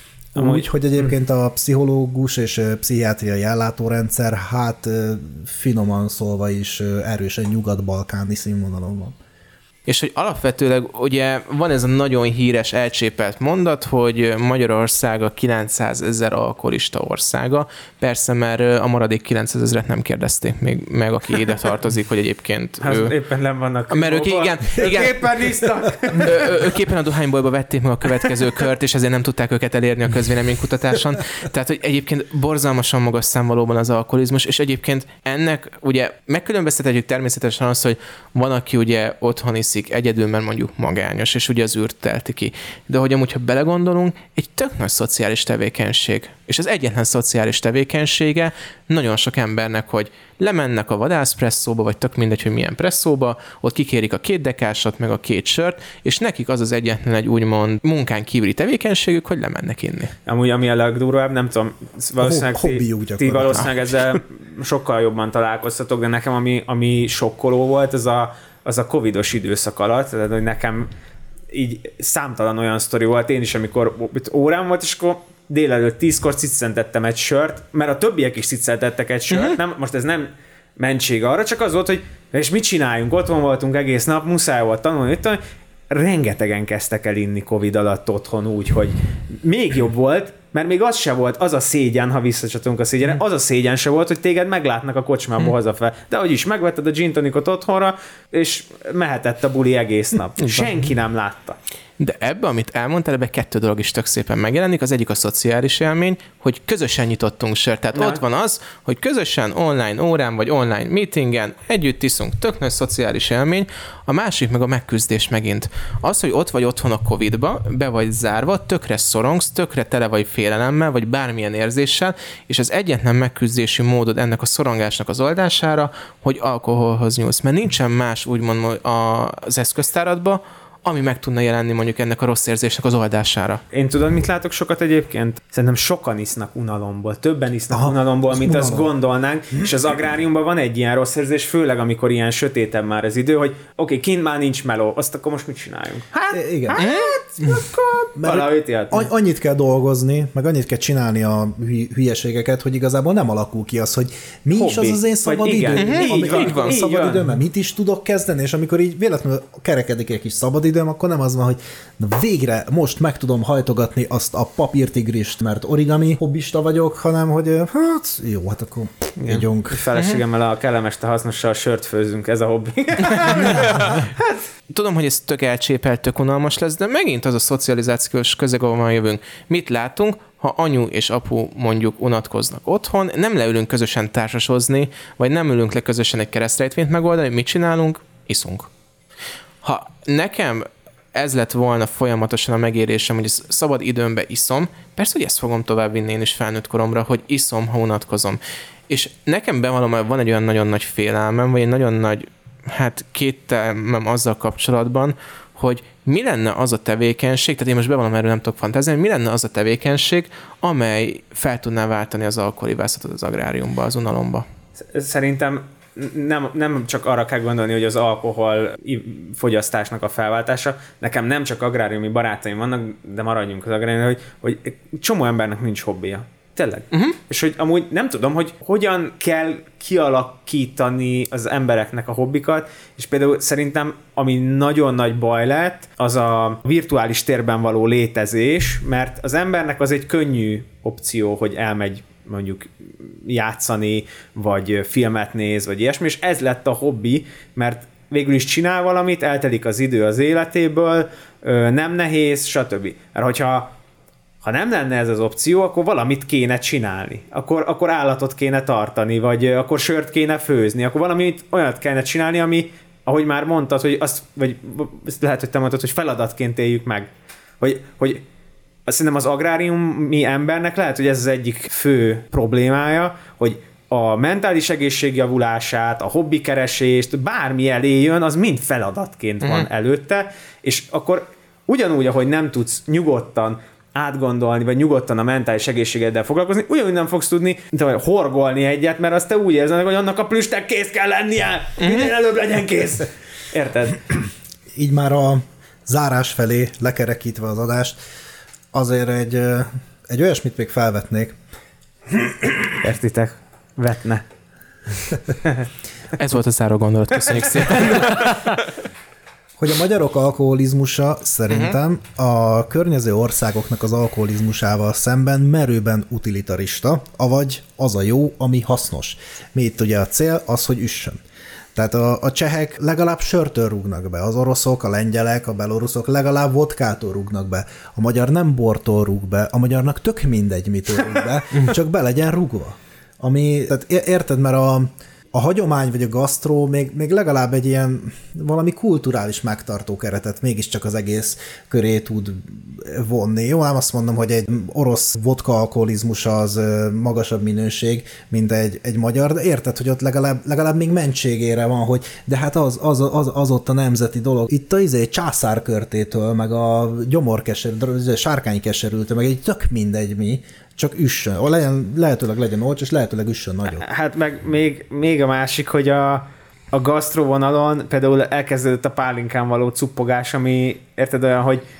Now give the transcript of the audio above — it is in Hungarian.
Amúgy. Úgy, hogy egyébként a pszichológus és pszichiátriai ellátórendszer, hát finoman szólva is erősen nyugat-balkáni színvonalon van. És hogy alapvetőleg ugye van ez a nagyon híres elcsépelt mondat, hogy Magyarország a 900 ezer alkoholista országa. Persze, mert a maradék 900 ezeret nem kérdezték még meg, aki ide tartozik, hogy egyébként Hát ő... éppen nem vannak. Mert ők klubban. igen, Ők igen. éppen isztak. Ö- ők éppen a dohányboltba vették meg a következő kört, és ezért nem tudták őket elérni a közvéleménykutatáson. Tehát, hogy egyébként borzalmasan magas szám valóban az alkoholizmus, és egyébként ennek ugye megkülönböztethetjük természetesen azt, hogy van, aki ugye otthon iszik egyedül, mert mondjuk magányos, és ugye az űrt telti ki. De hogy amúgy, ha belegondolunk, egy tök nagy szociális tevékenység, és az egyetlen szociális tevékenysége nagyon sok embernek, hogy lemennek a vadászpresszóba, vagy tök mindegy, hogy milyen presszóba, ott kikérik a két dekásat, meg a két sört, és nekik az az egyetlen egy úgymond munkán kívüli tevékenységük, hogy lemennek inni. Amúgy ami a legdurvább, nem tudom, valószínűleg hobbiuk ti, ti valószínűleg ezzel sokkal jobban találkoztatok, de nekem ami, ami sokkoló volt, az a, az a covidos időszak alatt, tehát hogy nekem így számtalan olyan sztori volt, én is, amikor órám volt, és akkor délelőtt tízkor ciccentettem egy sört, mert a többiek is ciccentettek egy sört, nem, most ez nem mentség arra, csak az volt, hogy és mit csináljunk, otthon voltunk egész nap, muszáj volt tanulni, itt rengetegen kezdtek el inni Covid alatt otthon úgy, hogy még jobb volt, mert még az se volt, az a szégyen, ha visszacsatunk a szégyenre, az a szégyen se volt, hogy téged meglátnak a kocsmába hazafel. De hogy is megvetted a gin tonicot otthonra, és mehetett a buli egész nap. Senki nem látta. De ebbe, amit elmondtál, ebbe kettő dolog is tök szépen megjelenik. Az egyik a szociális élmény, hogy közösen nyitottunk sört. Tehát Na. ott van az, hogy közösen online órán vagy online meetingen együtt iszunk, tök nagy szociális élmény. A másik meg a megküzdés megint. Az, hogy ott vagy otthon a Covid-ba, be vagy zárva, tökre szorongsz, tökre tele vagy félelemmel, vagy bármilyen érzéssel, és az egyetlen megküzdési módod ennek a szorongásnak az oldására, hogy alkoholhoz nyúlsz. Mert nincsen más úgymond az eszköztáradba, ami meg tudna jelenni mondjuk ennek a rossz érzésnek az oldására. Én tudod, mit látok sokat egyébként? Szerintem sokan isznak unalomból. Többen isznak Aha, unalomból, az mint azt unalom. gondolnánk. És az agráriumban van egy ilyen rossz érzés, főleg amikor ilyen sötétebb már az idő, hogy oké, okay, kint már nincs meló, azt akkor most mit csináljunk? Hát, Igen. Mert valahogy játni. An- annyit kell dolgozni, meg annyit kell csinálni a hü- hülyeségeket, hogy igazából nem alakul ki az, hogy mi is az az én szabad időm, Mhm. Így van, így van, szabad időm, mit is tudok kezdeni, és amikor így véletlenül kerekedik egy kis szabad időm, akkor nem az van, hogy na végre most meg tudom hajtogatni azt a papírtigrist, mert origami hobbista vagyok, hanem hogy hát jó, hát akkor ígyunk. Feleségemmel a kellemes, te hasznossal sört főzünk, ez a hobbi. Tudom, hogy ez tök elcsépelt, tök unalmas lesz, de megint az a szocializációs közeg, ahol jövünk. Mit látunk? Ha anyu és apu mondjuk unatkoznak otthon, nem leülünk közösen társasozni, vagy nem ülünk le közösen egy keresztrejtvényt megoldani, mit csinálunk? Iszunk. Ha nekem ez lett volna folyamatosan a megérésem, hogy szabad időmbe iszom, persze, hogy ezt fogom tovább vinni én is felnőtt koromra, hogy iszom, ha unatkozom. És nekem bevallom, van egy olyan nagyon nagy félelmem, vagy egy nagyon nagy, hát kételmem azzal kapcsolatban, hogy mi lenne az a tevékenység, tehát én most bevallom, erről nem tudok fantázálni, mi lenne az a tevékenység, amely fel tudná váltani az alkoholivászatot az agráriumba, az unalomba. Szerintem nem, nem csak arra kell gondolni, hogy az alkohol fogyasztásnak a felváltása. Nekem nem csak agráriumi barátaim vannak, de maradjunk az agráriumi, hogy, hogy csomó embernek nincs hobbija. Tényleg. Uh-huh. És hogy amúgy nem tudom, hogy hogyan kell kialakítani az embereknek a hobbikat, és például szerintem, ami nagyon nagy baj lett, az a virtuális térben való létezés, mert az embernek az egy könnyű opció, hogy elmegy mondjuk játszani, vagy filmet néz, vagy ilyesmi, és ez lett a hobbi, mert végül is csinál valamit, eltelik az idő az életéből, nem nehéz, stb. Mert hogyha ha nem lenne ez az opció, akkor valamit kéne csinálni. Akkor, akkor állatot kéne tartani, vagy akkor sört kéne főzni, akkor valamit olyat kellene csinálni, ami, ahogy már mondtad, hogy azt, vagy ezt lehet, hogy te mondtad, hogy feladatként éljük meg. Hogy, hogy azt szerintem az agráriumi embernek lehet, hogy ez az egyik fő problémája, hogy a mentális egészség javulását, a hobbikeresést, bármi elé jön, az mind feladatként van előtte, és akkor ugyanúgy, ahogy nem tudsz nyugodtan átgondolni, vagy nyugodtan a mentális egészségeddel foglalkozni, ugyanúgy nem fogsz tudni mint ahogy horgolni egyet, mert azt te úgy érzed, hogy annak a plüstek kész kell lennie, minél előbb legyen kész. Érted? így már a zárás felé lekerekítve az adást, azért egy egy olyasmit még felvetnék, Értitek? Vetne. Ez volt a záró gondolat, köszönjük szépen. hogy a magyarok alkoholizmusa szerintem a környező országoknak az alkoholizmusával szemben merőben utilitarista, avagy az a jó, ami hasznos. Mi itt ugye a cél? Az, hogy üssön. Tehát a, a csehek legalább sörtől rúgnak be, az oroszok, a lengyelek, a beloruszok legalább vodkától rúgnak be, a magyar nem bortól rúg be, a magyarnak tök mindegy, mitől rúg be, csak be legyen rúgva. Ami, tehát érted, mert a, a hagyomány vagy a gasztró még, még legalább egy ilyen valami kulturális megtartó keretet mégiscsak az egész köré tud vonni. Jó, nem azt mondom, hogy egy orosz vodka alkoholizmus az magasabb minőség, mint egy, egy magyar, de érted, hogy ott legalább, legalább még mentségére van, hogy de hát az, az, az, az ott a nemzeti dolog. Itt a izé, császárkörtétől, meg a gyomorkeserű, sárkánykeserültől, meg egy tök mindegy mi, csak üssön. Legyen, lehetőleg legyen olcsó, és lehetőleg üssön nagyobb. Hát meg még, még a másik, hogy a, a gasztrovonalon például elkezdődött a pálinkán való cuppogás, ami érted olyan, hogy